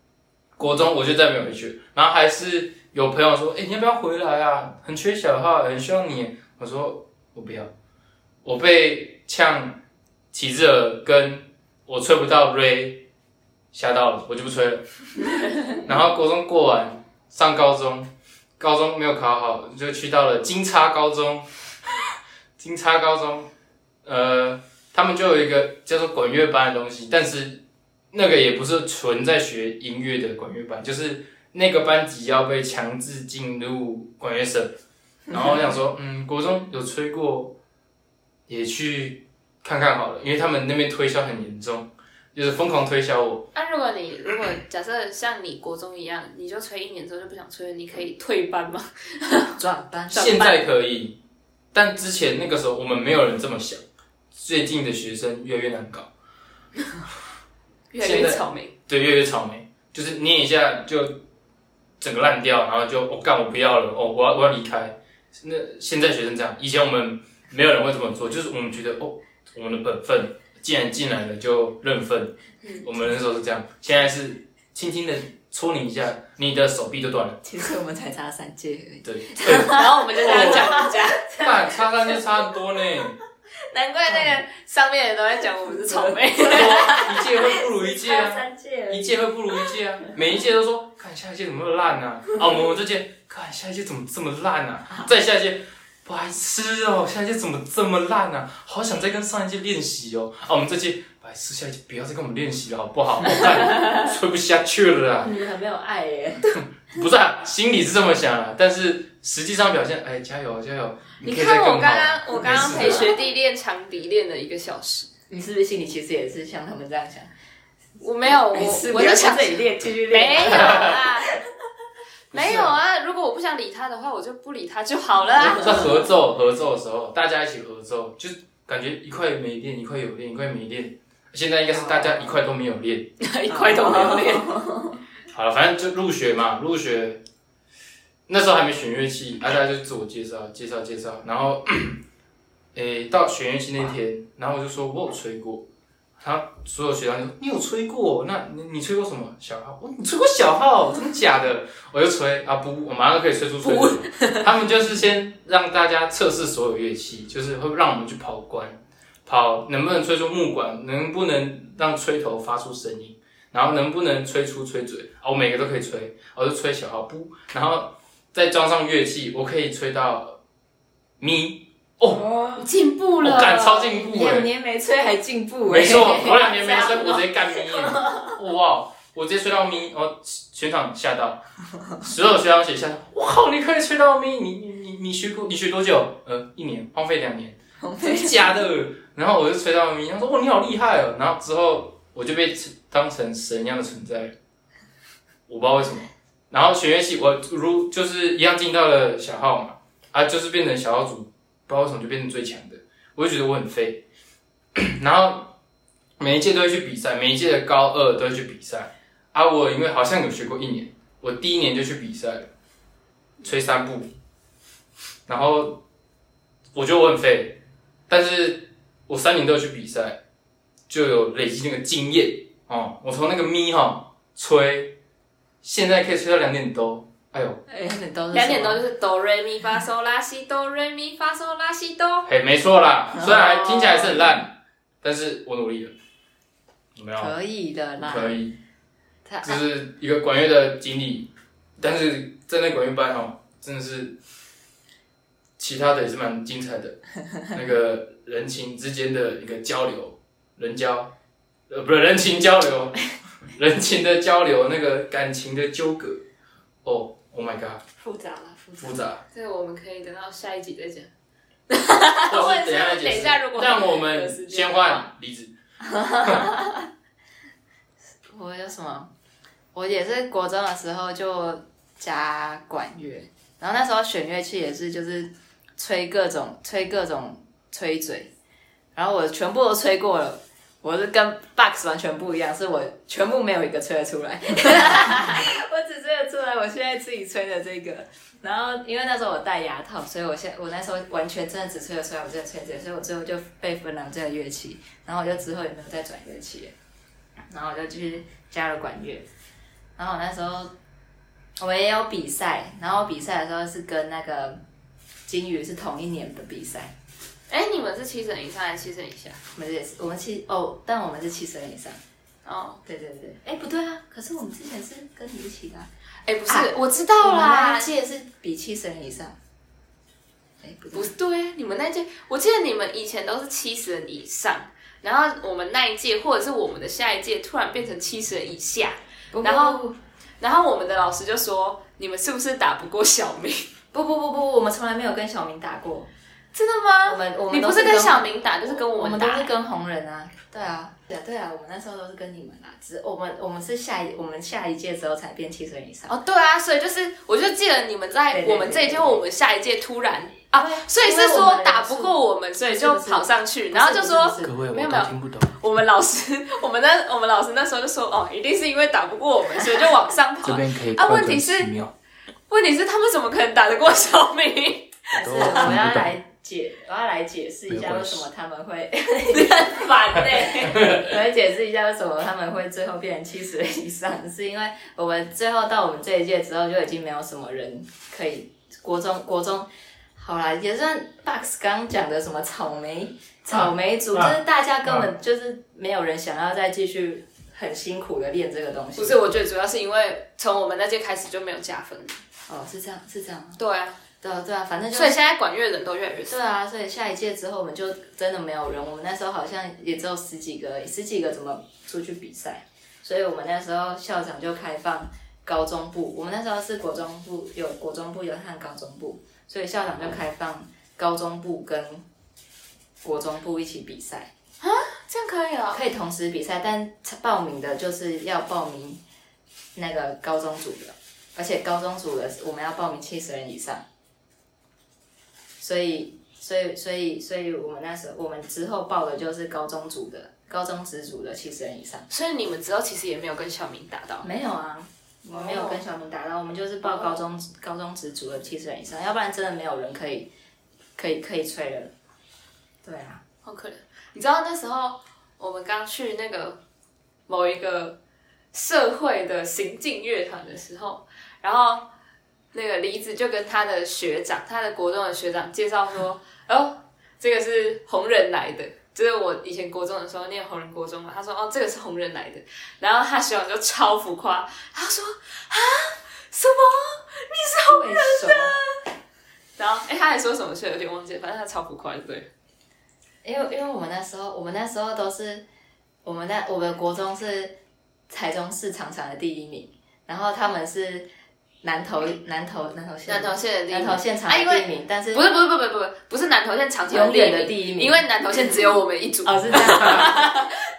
国中我就再也没有回去，然后还是有朋友说：“哎、你要不要回来啊？很缺小号，很需要你。”我说：“我不要。”我被呛起帜了，跟我吹不到 re 吓到了，我就不吹了。然后国中过完，上高中，高中没有考好，就去到了金叉高中。 金叉高中，呃，他们就有一个叫做管乐班的东西，但是那个也不是纯在学音乐的管乐班，就是那个班级要被强制进入管乐社。然后我想说，嗯，国中有吹过，也去看看好了，因为他们那边推销很严重，就是疯狂推销我。那、如果你如果假设像你国中一样，你就吹一年之后就不想吹了，你可以退班 吗？转班转现在可以，但之前那个时候我们没有人这么想。最近的学生越来越难搞，越来现越在草莓。对，越来越草莓，就是捏一下就整个烂掉，然后就我干、我不要了，哦，我要我要离开。那现在学生这样，以前我们没有人会这么做，就是我们觉得哦，我们的本分既然进来了就认份，我们那时候是这样，现在是轻轻的戳你一下，你的手臂就断了，其实我们才差三届而已。对， 对， 然后我们就这样讲讲，干差三就差很多呢。难怪那个上面的人都在讲我们是草莓。一届会不如一届啊，三届一届会不如一届 啊，每一届都说，看下一届怎么那么烂啊，啊，我们我们这届，看下一届怎么这么烂啊，再下一届，白痴哦，下一届怎么这么烂啊，好想再跟上一届练习哦，啊，我们这届，白痴，下一届不要再跟我们练习了好不好？ 我干吹不下去了啦，你们很没有爱耶！不是啊，心里是这么想啊，但是实际上表现，哎，加油加油，你可以再看更好我刚刚，我刚刚没事陪学弟练长笛练了一个小时，你是不是心里其实也是像他们这样想？哎我没有，我没事我不要就在想这里练，继续没练。有啦，没有啊。如果我不想理他的话，我就不理他就好了啊。 在合奏合奏的时候，大家一起合奏，就感觉一块没练，一块有练，一块没练。现在应该是大家一块都没有练。一块都没有 练，好了，反正就入学嘛，入学那时候还没选乐器，啊大家就自我介绍，介绍介绍，然后，诶、到选乐器那天，然后我就说我有吹过，然后所有学长就说你有吹过？那你你吹过什么小号？我说你吹过小号？真的假的？我就吹啊不，我马上可以吹出吹出。他们就是先让大家测试所有乐器，就是会让我们去跑关，跑能不能吹出木管，能不能让吹头发出声音，然后能不能吹出吹嘴啊，我每个都可以吹，我就吹小号不，然后再装上乐器，我可以吹到咪，哦，进步我了，干超进步哎、两年没吹还进步哎！没错，我两 年没吹，我直接干咪耶！哇，我直接吹到咪，然后全场吓到，所有学长姐吓到，哇靠，你可以吹到咪，你你你你学过，你学多久？呃，一年，荒废两年，真的假的？然后我就吹到咪，他说哇你好厉害哦，然后之后我就被当成神一样的存在了，我不知道为什么。然后弦乐器我如就是一样进到了小号嘛，啊就是变成小号组，不知道为什么就变成最强的，我就觉得我很废。 然后每一届都会去比赛，每一届的高二都会去比赛。啊，我因为好像有学过一年，我第一年就去比赛了，吹三步，然后我觉得我很废，但是我三年都有去比赛，就有累积那个经验哦。我从那个咪哈吹，现在可以吹到两点多，哎呦，哎，两点多，两点多就是哆瑞咪发嗦拉西哆瑞咪发嗦拉西哆，嘿，没错啦，虽然还听起来是很烂，但是我努力了，怎么样？可以的啦。可以。他这是一个管乐的经历，但是在那管乐班哦，真的是其他的也是蛮精彩 的，那个人情之间的一个交流，人交，呃，不是人情交流，人情的交流，那个感情的纠葛。哦、oh my god，复杂啦，复杂复。杂。这个我们可以等到下一集再讲。或是等一下再解释等一下如果但我有们时间先的话换离子。我有什么？我也是国中的时候就加管乐，然后那时候选乐器也是就是吹各种吹各种吹嘴，然后我全部都吹过了。我是跟 Box 完全不一样，是我全部没有一个吹得出来， 我只吹得出来我现在自己吹的这个。然后因为那时候我戴牙套，所以我现我那时候完全真的只吹得出来我这个吹嘴，所以我最后就被分了这个乐器，然后我就之后也没有再转乐器了然后我就去加了管乐，然后我那时候我也有比赛，然后比赛的时候是跟那个金鱼是同一年的比赛，哎、你们是七成以上还是七成以下？我们也是我们七哦，但我们是七十人以上。哦，对对对，哎、不对啊！可是我们之前是跟你一起的、啊，哎、不是、啊我知道我们那啦一，届是比七十人以上。哎、不对不，是对啊，你们那届，我记得你们以前都是七十人以上，然后我们那一届或者是我们的下一届突然变成七十人以下，不然后然后我们的老师就说你们是不是打不过小明？ 不不不不不，我们从来没有跟小明打过，真的吗？我们我们你都不是是跟跟小明打，就是跟我我们们都打。是跟红人啊。对啊，对啊，对啊，我们那时候都是跟你们啦，只是我们我们是下一我们下一届之后才变七十人以上。哦，对啊，所以就是，我就记得你们在对对我们这一届对对或我们下一届突然啊对，所以因为是我们说人打数不过我们，所以不是就不是跑上去，然后就说不是不是位没有没有不懂，我们老师， 我们那我们老师那时候就说，哦，一定是因为打不过我们，所以就往上跑。可以啊问题是快转10秒 问题是他们怎么可能打得过小 明？不是我要来解，我要来解释一没下为关系什么他们会， 很烦欸呢、我来解释一下为什么他们会最后变成七十人以上， 是因为我们最后到我们这一届之后就已经没有什么人可以国中国中。好啦，也算 Box 刚刚讲的什么草莓草莓组，啊就是大家根本就是没有人想要再继续很辛苦的练这个东 西。不是，我觉得主要是因为从我们那届开始就没有加分。哦，是这样，是这样吗，对啊，对啊，对啊，反正就是所以现在管乐人都越来越少对。啊，所以下一届之后我们就真的没有人，我们那时候好像也只有十几个而已，十几个怎么出去比赛？所以我们那时候校长就开放高中部，我们那时候是国中部有国中部有和高中部，所以校长就开放高中部跟国中部一起比赛，这样可以哦。可以同时比赛，但报名的就是要报名那个高中组的，而且高中组的我们要报名七十人以上，所以所以所以所以我们那时候我们之后报的就是高中组的，高中职组的七十人以上。所以你们之后其实也没有跟小明打到。没有啊，我们没有跟小明打到，我们就是报高中、高中职组的七十人以上，要不然真的没有人可以可以可以吹了。对啊，好可怜。你知道那时候我们刚去那个某一个社会的行进乐团的时候，然后那个李子就跟他的学长，他的国中的学长介绍 说，哦，这个是红人来的。就是我以前国中的时候念红人国中嘛，他说哦这个是红人来的，然后他学长就超浮夸，他说啊什么？为什么？然后哎他还说什么去了有点忘记了，反正他超浮夸就对了。因为因为我们那时候，我们那时候都是我们那我们国中是台中市常常的第一名，然后他们是南投南投南投县南投县的第一名南投县常啊因的为第一名，但是不是不是不是不是不是南投县长城永远的第一名因为南投县只有我们一组，哦是这样，